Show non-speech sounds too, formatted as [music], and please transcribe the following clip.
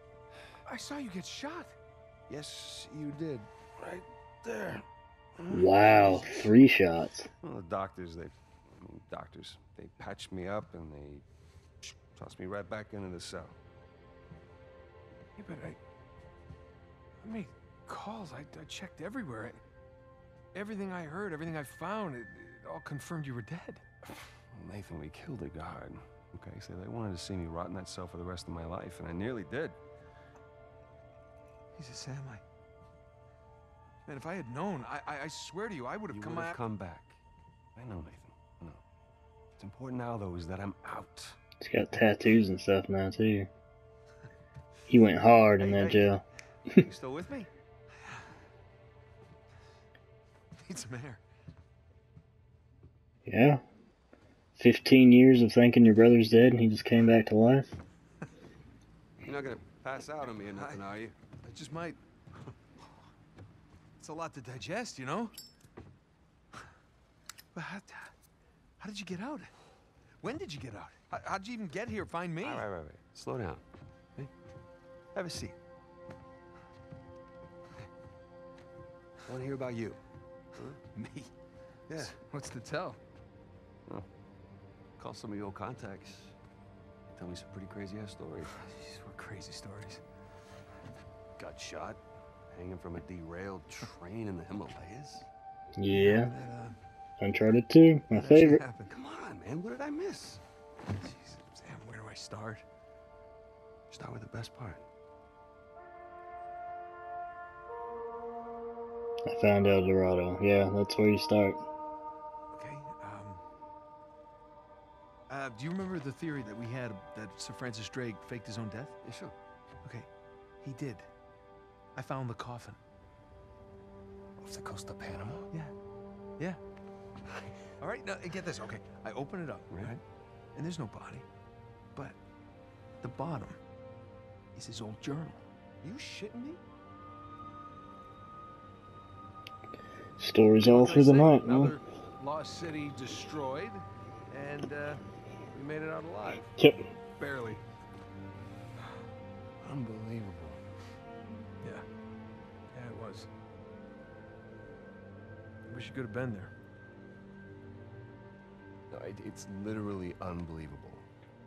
I saw you get shot. Yes, you did. Right there. Wow, three shots. Well, the doctors, they, I mean, doctors, they patched me up and they tossed me right back into the cell. Yeah, but I. I made calls. I, I checked everywhere. I, everything I heard, everything I found, it, it all confirmed you were dead. [sighs] Nathan, we killed a guard. Okay, so they wanted to see me rot in that cell for the rest of my life, and I nearly did. Jesus, Sam, I. Man, if I had known, I, I, I swear to you, I would have You come would have out. come back. I know, Nathan. I know. What's important now, though, is that I'm out. He's got tattoos and stuff now, too. He went hard in Hey, that hey. jail. you still [laughs] with me? Need some air. Yeah. 15 years of thinking your brother's dead and he just came back to life? [laughs] You're not gonna pass out on me or nothing, are you? I just might. It's a lot to digest, you know? But how, how did you get out? When did you get out? How, how'd you even get here? Find me? All right, right, right. Slow down. Okay? Have a seat. I want to hear about you. Me? Yeah. What's to tell? Call some of your old contacts. Tell me some pretty crazy ass stories. [sighs] These were crazy stories. Got shot, hanging from a derailed train in the Himalayas. Yeah. That, uh, Uncharted 2, my that actually favorite. happened. Come on, man. What did I miss? Jesus, Sam, where do I start? Start with the best part. I found El Dorado. Yeah, that's where you start. Okay. Um. Uh, do you remember the theory that we had that Sir Francis Drake faked his own death? Yeah, sure. Okay, he did. I found the coffin. Off the coast of Panama. Yeah. Yeah. [laughs] All right, now get this. Okay, I open it up, Right. right? And there's no body, but the bottom is his old journal. You shitting me? Stories all What through the night, man. Lost city destroyed, and uh, we made it out alive. Yep. Barely. [sighs] Unbelievable. Yeah. Yeah, it was. I wish you could have been there. No, it, it's literally unbelievable.